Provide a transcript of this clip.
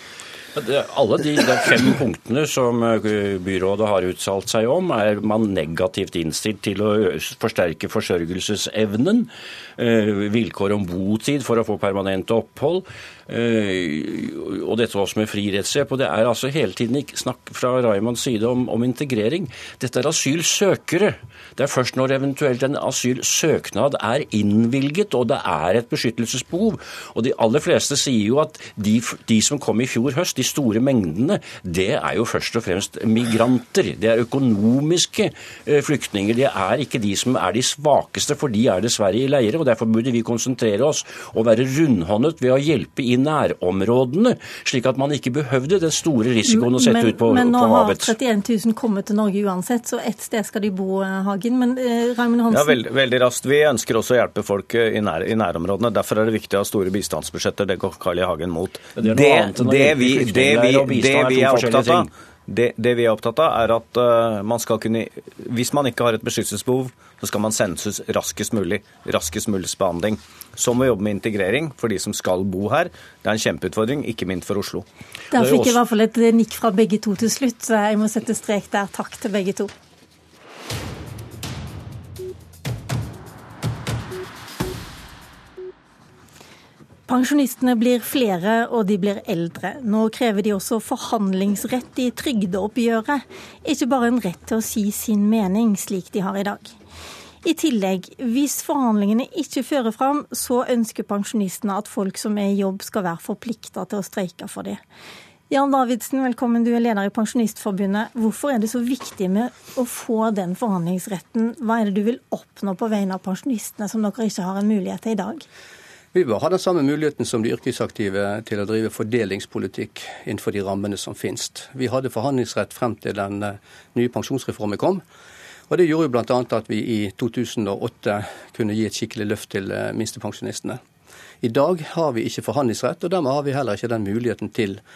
Alle de, de fem punktene som byrådet har uttalt seg om, er man negativt innstilt til å forsterke forsørgelsesevnen. Vilkår om botid for å få permanent opphold. Eh, Og dette også med fri rettshjelp. Og det er altså hele tiden ikke snakk fra Raymonds side om, om integrering. Dette er asylsøkere. Det er først når eventuelt en asylsøknad er innvilget og det er et beskyttelsesbehov. Og de aller fleste sier jo at de, de som kom i fjor høst, de store mengdene, det er jo først og fremst migranter. Det er økonomiske eh, flyktninger. Det er ikke de som er de svakeste, for de er dessverre i leire. og Derfor burde vi konsentrere oss og være rundhåndet ved å hjelpe i nærområdene, slik at man ikke behøvde den store risikoen å sette men, ut på, men nå på har 31 000 kommet til Norge uansett, så ett sted skal de bo, eh, Hagen. Men eh, Raymond Hansen, Ja, veldig, veldig raskt. Vi ønsker også å hjelpe folk eh, i, nær, i nærområdene. Derfor er det viktig å ha store bistandsbudsjetter. Det går Carl I. Hagen mot. Det det, det, vi, det, vi, det vi er opptatt av. det, det vi er opptatt av, er at uh, man skal kunne Hvis man ikke har et beskyttelsesbehov, så skal man sendes raskest mulig. Raskest mulig behandling. Så må vi jobbe med integrering for de som skal bo her. Det er en kjempeutfordring, ikke minst for Oslo. der det er fikk jeg i hvert fall et nikk fra begge to til slutt, jeg må sette strek der. Takk til begge to. Pensjonistene blir flere, og de blir eldre. Nå krever de også forhandlingsrett i trygdeoppgjøret, ikke bare en rett til å si sin mening, slik de har i dag. I tillegg, hvis forhandlingene ikke fører fram, så ønsker pensjonistene at folk som er i jobb skal være forplikta til å streike for det. Jan Davidsen, velkommen. Du er leder i Pensjonistforbundet. Hvorfor er det så viktig med å få den forhandlingsretten? Hva er det du vil oppnå på vegne av pensjonistene som dere ikke har en mulighet til i dag? Vi bør ha den samme muligheten som de yrkesaktive til å drive fordelingspolitikk innenfor de rammene som finnes. Vi hadde forhandlingsrett frem til den eh, nye pensjonsreformen kom. Og Det gjorde jo bl.a. at vi i 2008 kunne gi et skikkelig løft til eh, minstepensjonistene. I dag har vi ikke forhandlingsrett, og dermed har vi heller ikke den muligheten til